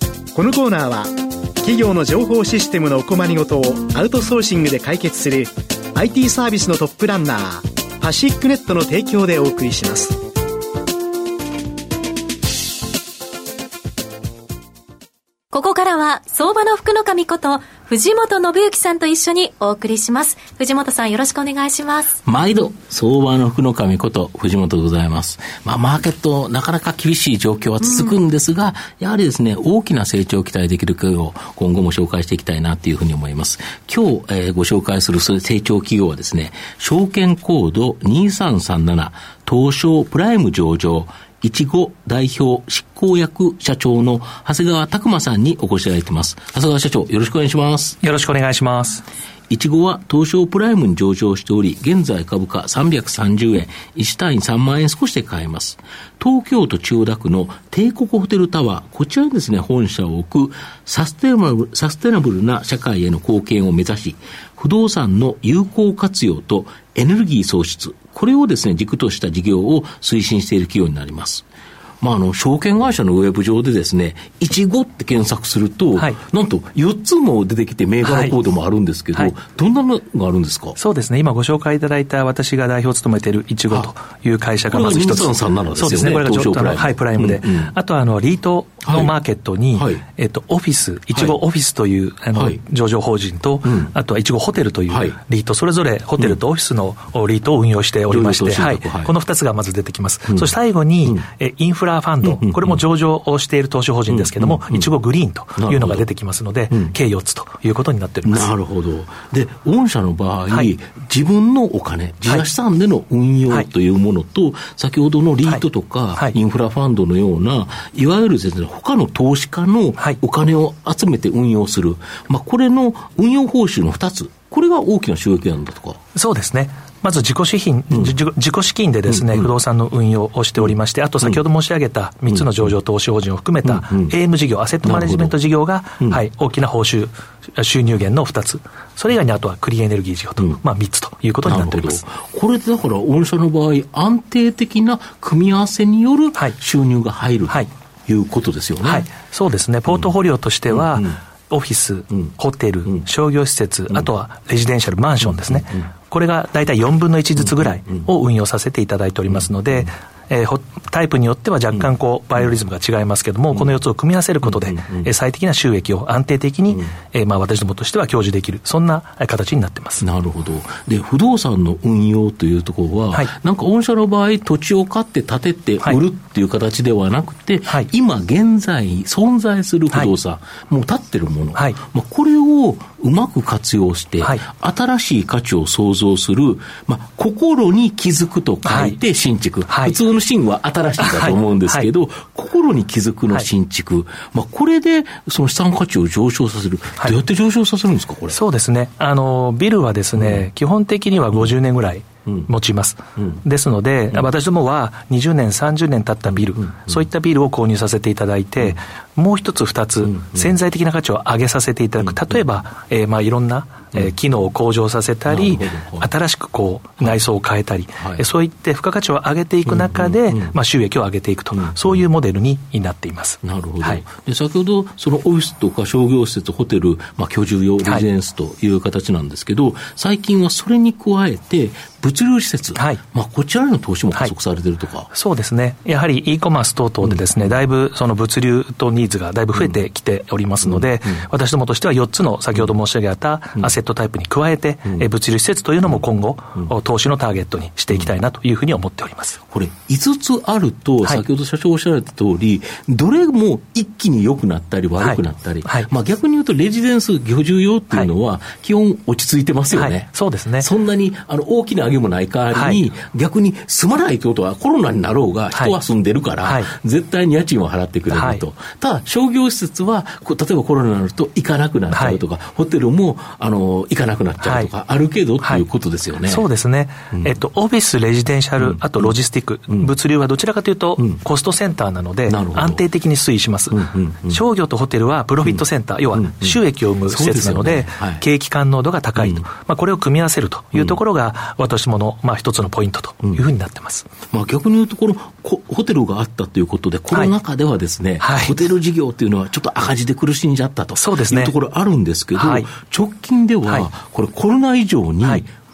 このコーナーは企業の情報システムのお困りごとをアウトソーシングで解決する IT サービスのトップランナーパシックネットの提供でお送りします。は相場の福の神こと藤本信之さんと一緒にお送りします。藤本さんよろしくお願いします。毎度、相場の福の神こと藤本でございます。まあ、マーケット、なかなか厳しい状況は続くんですが、うん、やはりですね、大きな成長を期待できる企業を今後も紹介していきたいなというふうに思います。今日、えー、ご紹介する成長企業はですね、証券コード2337、東証プライム上場、いちご代表執行役社長の長谷川拓馬さんにお越しいただいています。長谷川社長、よろしくお願いします。よろしくお願いします。いちごは東証プライムに上場しており、現在株価330円、1単位3万円少しで買えます。東京都千代田区の帝国ホテルタワー、こちらにですね、本社を置くサステナブルサステナブルな社会への貢献を目指し、不動産の有効活用とエネルギー創出、これをですね、軸とした事業を推進している企業になります。まあ、あの、証券会社のウェブ上でですね、いちごって検索すると、はい、なんと4つも出てきて銘柄コードもあるんですけど、はい、どんなのがあるんですか？そうですね、今ご紹介いただいた私が代表を務めているいちごという会社がまず一つ。そうですね、これがちょっとはい、プライムで。うんうん、あとは、あの、リートのマーケットに、はい、えっと、オフィス、い。ちごオフィスという、あの、上場法人と、あとはいちごホテルというリート、それぞれホテルとオフィスのリートを運用しておりまして、はい、この2つがまず出てきます。そして最後に、えインフラファンド、これも上場をしている投資法人ですけれども、いちごグリーンというのが出てきますので、計4つということになっております。なるほど。で、御社の場合、自分のお金、自社資産での運用というものと、先ほどのリートとか、インフラファンドのような、いわゆるですね、他の投資家のお金を集めて運用する、まあ、これの運用報酬の2つ、これが大きな収益なんだとか。そうですね。まず自己資金、うん、自己資金でですね、うんうん、不動産の運用をしておりまして、あと先ほど申し上げた3つの上場投資法人を含めた AM 事業、アセットマネジメント事業が、はい、大きな報酬、収入源の2つ、それ以外にあとはクリーンエネルギー事業と、まあ3つということになっております。これでだから、御社の場合、安定的な組み合わせによる収入が入る、はい、ということですよね。はい、そうですね、ポートフォリオとしては、うんうん。オフィス、ホテル、商業施設、あとはレジデンシャル、マンションですね。これが大体4分の1ずつぐらいを運用させていただいておりますので、えー、タイプによっては若干こう、バイオリズムが違いますけれども、この4つを組み合わせることで、え最適な収益を安定的に、えー、まあ私どもとしては享受できる、そんな形になってます。なるほど。で、不動産の運用というところは、はい、なんか御社の場合、土地を買って建てて売るっていう形ではなくて、はい、今現在存在する不動産、はい、もう建ってるもの、はい、まあ、これをうまく活用して、新しい価値を創造する、まあ、心に気づくと書いて新築。普通のの芯は新しいだと思うんですけど、はい。はい、心に気づくの新築、まあ、これでその資産価値を上昇させる、どうやって上昇させるんですか、これ？そうですね。あの、ビルはですね、うん、基本的には50年ぐらい。持ちます、うん、ですので、うん、私どもは20年、30年経ったビル、うん、そういったビルを購入させていただいて、もう一つ、二つ、潜在的な価値を上げさせていただく、例えば、えー、まあいろんなえー、機能を向上させたり、新しくこう内装を変えたり、はい、そういって付加価値を上げていく中で、まあ、収益を上げていくと、そういうモデルになっています。なるほど。はい、で先ほど、そのオフィスとか商業施設、ホテル、まあ、居住用レジデンスとい。う形なんですけど、最近はそれに加えて、物流施設、はい。まあ、こちらへの投資も加速されてるとか、はい、そうですね、やはり e コマース等々でですね、うん、だいぶその物流とニーズがだいぶ増えてきておりますので、私どもとしては4つの先ほど申し上げたアセットタイプに加えて、うん、物流施設というのも今後、投資のターゲットにしていきたいなというふうに思っております。これ、5つあると、先ほど社長おっしゃられた通り、どれも一気に良くなったり、悪くなったり、はい。まあ、逆に言うと、レジデンス、居住用っていうのは、基本落ち着いてますよね。そうですね。そんなにあの大きな上げもない代わりに、逆に住まないということは、コロナになろうが、人は住んでるから、絶対に家賃を払ってくれると、ただ、商業施設は、例えばコロナになると行かなくなっちゃうとか、ホテルもあの行かなくなっちゃうとか、あるけどということですよね。そうですね、えっと、オフィス、レジデンシャル、あとロジスティック、物流はどちらかというと、コストセンターなので、安定的に推移します。商業とホテルはプロフィットセンター、要は収益を生む施設なので、景気感濃度が高いと、まあ、これを組み合わせるというところが、私もの、まあ、一つのポイントというふうになってます。まあ、逆に言うとこのこ、ホテルがあったということで、コロナ禍ではですね、はい、ホテル事業っていうのはちょっと赤字で苦しんじゃったとそうです、ね、いうところあるんですけど、はい、直近では、これコロナ以上に、